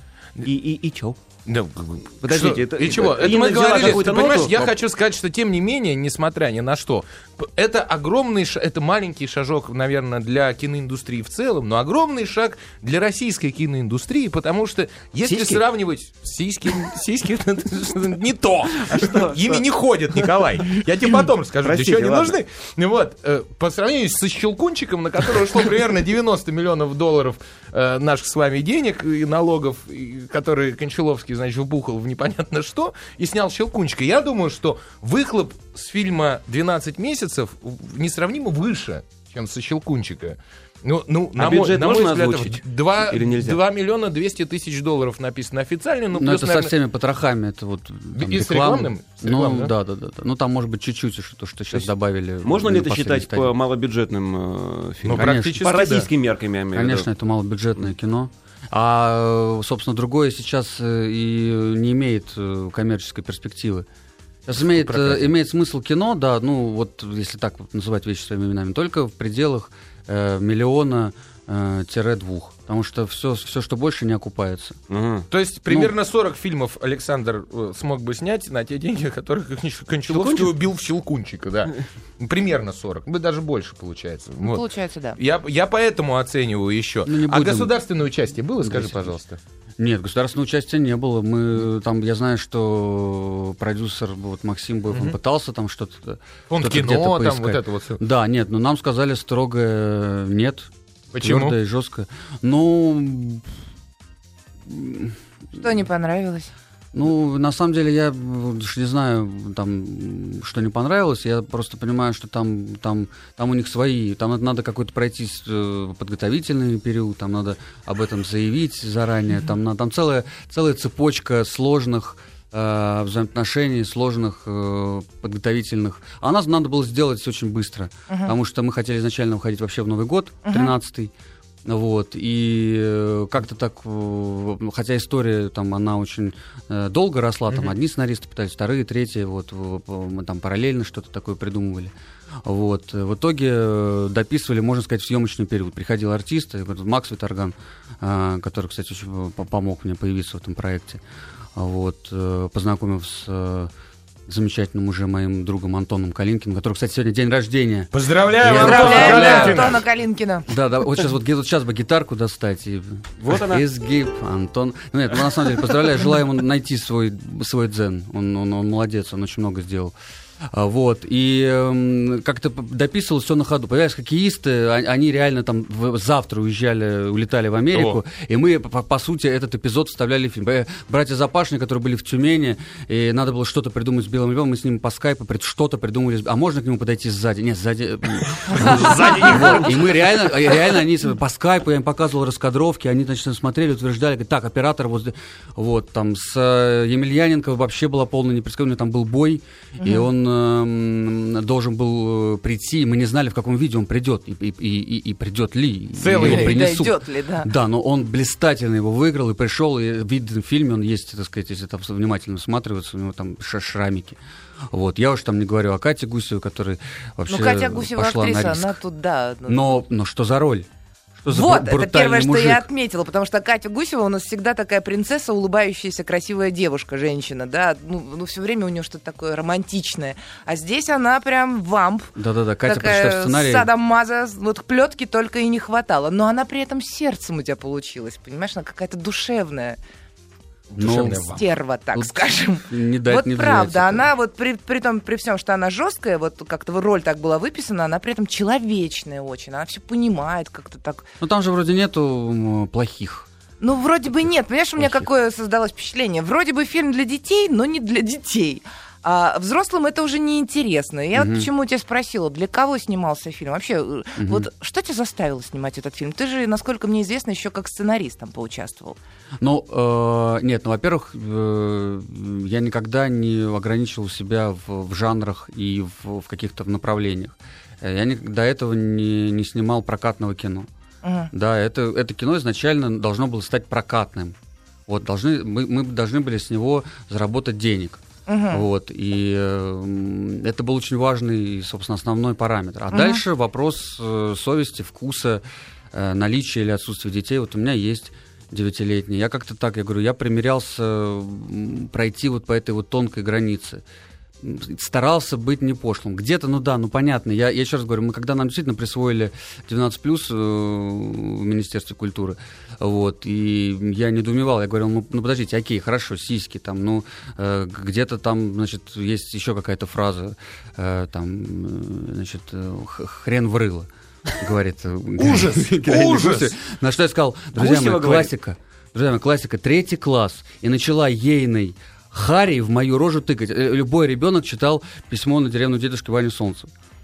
И, и, и чё? Да, Подождите, что? это- и чего? это Это мы Инна взяла говорили. какую-то Ты понимаешь, ноту, я но- хочу сказать, что тем не менее, несмотря ни на что, п- это огромный, ш- это маленький шажок, наверное, для киноиндустрии в целом, но огромный шаг для российской киноиндустрии, потому что если Сиськи? сравнивать сиськи, сиськи, это что-то не то, ими не ходят, Николай. Я тебе потом расскажу, Простите, еще они ладно. нужны. Ну вот, э, по сравнению со щелкунчиком, на который ушло примерно 90 миллионов долларов э, наших с вами денег и налогов, и которые Кончаловский, значит, вбухал в непонятно что и снял щелкунчика. Я думаю, что выхлоп с фильма «12 месяцев» в- несравнимо выше, чем со щелкунчика. Ну, ну, А на, мой, бюджет на мой можно взгляд, озвучить? 2, Или нельзя? миллиона 200 тысяч долларов написано официально. Ну, Ну, плюс, это со наверное, всеми потрохами, это вот там, и с рекламным? С рекламным, ну, да? да, да, да, да. Ну, там, может быть, чуть-чуть еще то, что сейчас добавили. Можно на ли это последней считать стадии. по малобюджетным э, Ну, фильмам? конечно. практически, По да. российским меркам, я имею в виду. Конечно, это малобюджетное кино. А, э, собственно, другое сейчас э, и не имеет э, коммерческой перспективы. Сейчас имеет, э, имеет смысл кино, да, ну вот если так вот называть вещи своими именами, только в пределах э, миллиона э, тире двух. Потому что все, все, что больше, не окупается. Мгм. То есть примерно 40 фильмов Александр э, смог бы снять на те деньги, которые Конч- Кончаловский убил в Щелкунчика, да. Примерно 40, ну, даже больше получается. Вот. Получается, да. Я, я поэтому оцениваю еще. Ну, не а будем. государственное участие было, скажи, Государственное. пожалуйста. Нет, государственного участия не было. Мы э, там, я знаю, что продюсер вот Максим Боев, он пытался там что-то. Он что-то где-то кино, там поискать. вот это вот все. Да, нет, но нам сказали строго э, нет. Почему? Твердо и жестко. Ну, Что не понравилось? ну, на самом деле, я м, уж не знаю, там, м, что не понравилось. Я просто понимаю, что там, там, там у них свои. Там надо- надо какой-то пройти э, подготовительный период, там надо об этом заявить заранее. Там, на- там целая, целая цепочка сложных э, взаимоотношений, сложных э, подготовительных. А нас надо было сделать очень быстро, потому что мы хотели изначально уходить вообще в Новый год, 13-й. Вот, и э, как-то так, э, хотя история там, она очень э, долго росла, там одни сценаристы пытались, вторые, третьи, вот, в- в- мы там параллельно что-то такое придумывали. Вот, э, в итоге э, дописывали, можно сказать, в съемочный период. Приходил артист, э, вот Макс Виторган, э, который, кстати, очень по- помог мне появиться в этом проекте, вот, э, познакомив с э, замечательным уже моим другом Антоном Калинкиным, который, кстати, сегодня день рождения. Поздравляю, Я- Поздравляем да, Антона Калинкина. Антона Калинкина. Да, да, вот сейчас вот, ге- вот сейчас бы гитарку достать и Вот она. изгиб, Антон. Ну, Нет, ну, на самом деле поздравляю, желаю ему найти свой свой дзен. Он, он, он молодец, он очень много сделал. А, Вот, и эм, как-то п- дописывал все на ходу. Появились хоккеисты, а- они реально там в- завтра уезжали, улетали в Америку, и мы, по, по сути, этот эпизод вставляли в фильм. Э, Братья Запашни, которые были в Тюмени, и надо было что-то придумать с Белым Львом, мы с ним по скайпу пред- что-то придумали. А можно к нему подойти сзади? Нет, сзади... Сзади И мы реально, э, реально они с- по скайпу, я им показывал раскадровки, они, значит, смотрели, утверждали, говорят, так, оператор вот, здесь». вот там с э, Емельяненко вообще была полная непредсказуемая, там был бой, и он эм, должен был э, прийти, и мы не знали, в каком виде он придет, и, и- и- и- и придет ли, и Целый его ли. принесут. Дойдет ли, да. Да, но он блистательно его выиграл и пришел, и видно в фильме, он есть, так сказать, если там внимательно всматриваться, у него там ша- шрамики. Вот, я уж там не говорю о Кате Гусевой, которая вообще Ну, Катя Гусева пошла на актриса, риск. она тут, да. ну, Но, но что за роль? Что за Вот, бру- это брутальный первое, мужик? что я отметила, потому что Катя Гусева у нас всегда такая принцесса, улыбающаяся, красивая девушка, женщина, да, ну, все время у нее что-то такое романтичное. А здесь она прям вамп. Да-да-да, Катя, прочитав такая сценарий. садомаза, вот плетки только и не хватало. Но она при этом сердцем у тебя получилась, понимаешь, она какая-то душевная Ну, Душевная вампа. стерва, так Тут скажем. не дать вот не взять правда, это. она вот при, при том, при всем, что она жесткая, вот как-то вот роль так была выписана, она при этом человечная очень, она все понимает как-то так. Ну там же вроде нету м, плохих. Ну, вроде бы нет, понимаешь, у меня Плохих. какое создалось впечатление. Вроде бы фильм для детей, но не для детей. А взрослым это уже не интересно. Я вот почему тебя спросила, для кого снимался фильм? Вообще, э, вот что тебя заставило снимать этот фильм? Ты же, насколько мне известно, еще как сценарист там поучаствовал. Ну, э, нет, ну, во-первых, э, я никогда не ограничивал себя в, в жанрах и в, в каких-то направлениях. Э, Я ни- до этого не, не снимал прокатного кино. Мгм. Да, это, это кино изначально должно было стать прокатным. Вот, должны, мы, мы должны были с него заработать денег. Мгм. Вот, и э, м, это был очень важный, собственно, основной параметр. А дальше вопрос э, совести, вкуса, э, наличия или отсутствия детей. Вот у меня есть девятилетний. Я как-то так, я говорю, я примерялся м, пройти вот по этой вот тонкой границе. М, Старался быть не пошлым. Где-то, ну да, ну понятно. Я, я еще раз говорю, мы когда нам действительно присвоили 12 плюс э, в Министерстве культуры, вот, и я недоумевал, я говорил, ну, ну подождите, окей, хорошо, сиськи там, ну э, где-то там, значит, есть еще какая-то фраза, э, там, э, значит, э, х- хрен в рыло, говорит. э, Ужас, героиня ужас. Гусева. На что я сказал, друзья Гусева мои, говорит. классика, друзья мои, классика, третий класс, и начала ейной Хари в мою рожу тыкать. Э, Любой ребенок читал письмо на деревню дедушки Ваню Солнца.